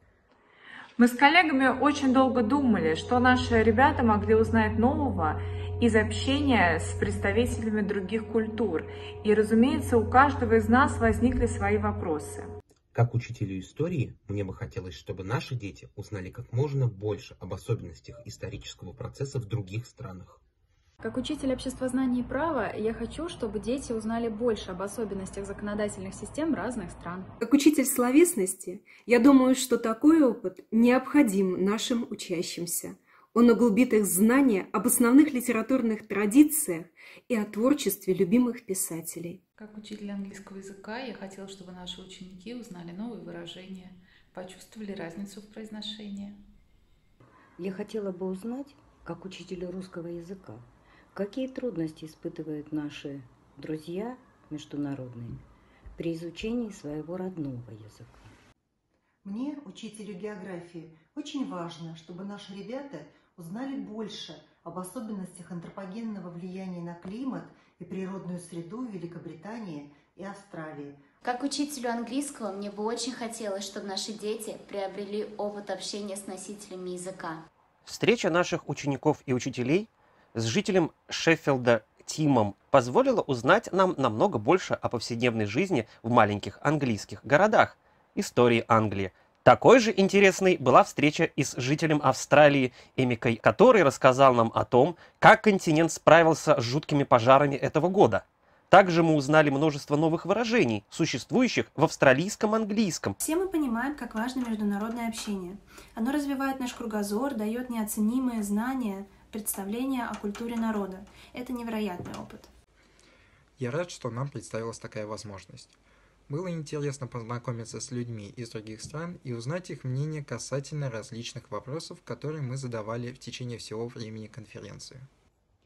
Мы с коллегами очень долго думали, что наши ребята могли узнать нового из общения с представителями других культур. И, разумеется, у каждого из нас возникли свои вопросы. Как учителю истории, мне бы хотелось, чтобы наши дети узнали как можно больше об особенностях исторического процесса в других странах. Как учитель обществознания и права, я хочу, чтобы дети узнали больше об особенностях законодательных систем разных стран. Как учитель словесности, я думаю, что такой опыт необходим нашим учащимся. Он углубит их знания об основных литературных традициях и о творчестве любимых писателей. Как учитель английского языка, я хотела, чтобы наши ученики узнали новые выражения, почувствовали разницу в произношении. Я хотела бы узнать, как учитель русского языка, Какие трудности испытывают наши друзья международные при изучении своего родного языка? Мне, учителю географии, очень важно, чтобы наши ребята узнали больше об особенностях антропогенного влияния на климат и природную среду Великобритании и Австралии. Как учителю английского мне бы очень хотелось, чтобы наши дети приобрели опыт общения с носителями языка. Встреча наших учеников и учителей с жителем Шеффилда Тимом позволило узнать нам намного больше о повседневной жизни в маленьких английских городах, истории Англии. Такой же интересной была встреча и с жителем Австралии Эмикой, который рассказал нам о том, как континент справился с жуткими пожарами этого года. Также мы узнали множество новых выражений, существующих в австралийском английском. Все мы понимаем, как важно международное общение. Оно развивает наш кругозор, дает неоценимые знания, представление о культуре народа. Это невероятный опыт. Я рад, что нам представилась такая возможность. Было интересно познакомиться с людьми из других стран и узнать их мнение касательно различных вопросов, которые мы задавали в течение всего времени конференции.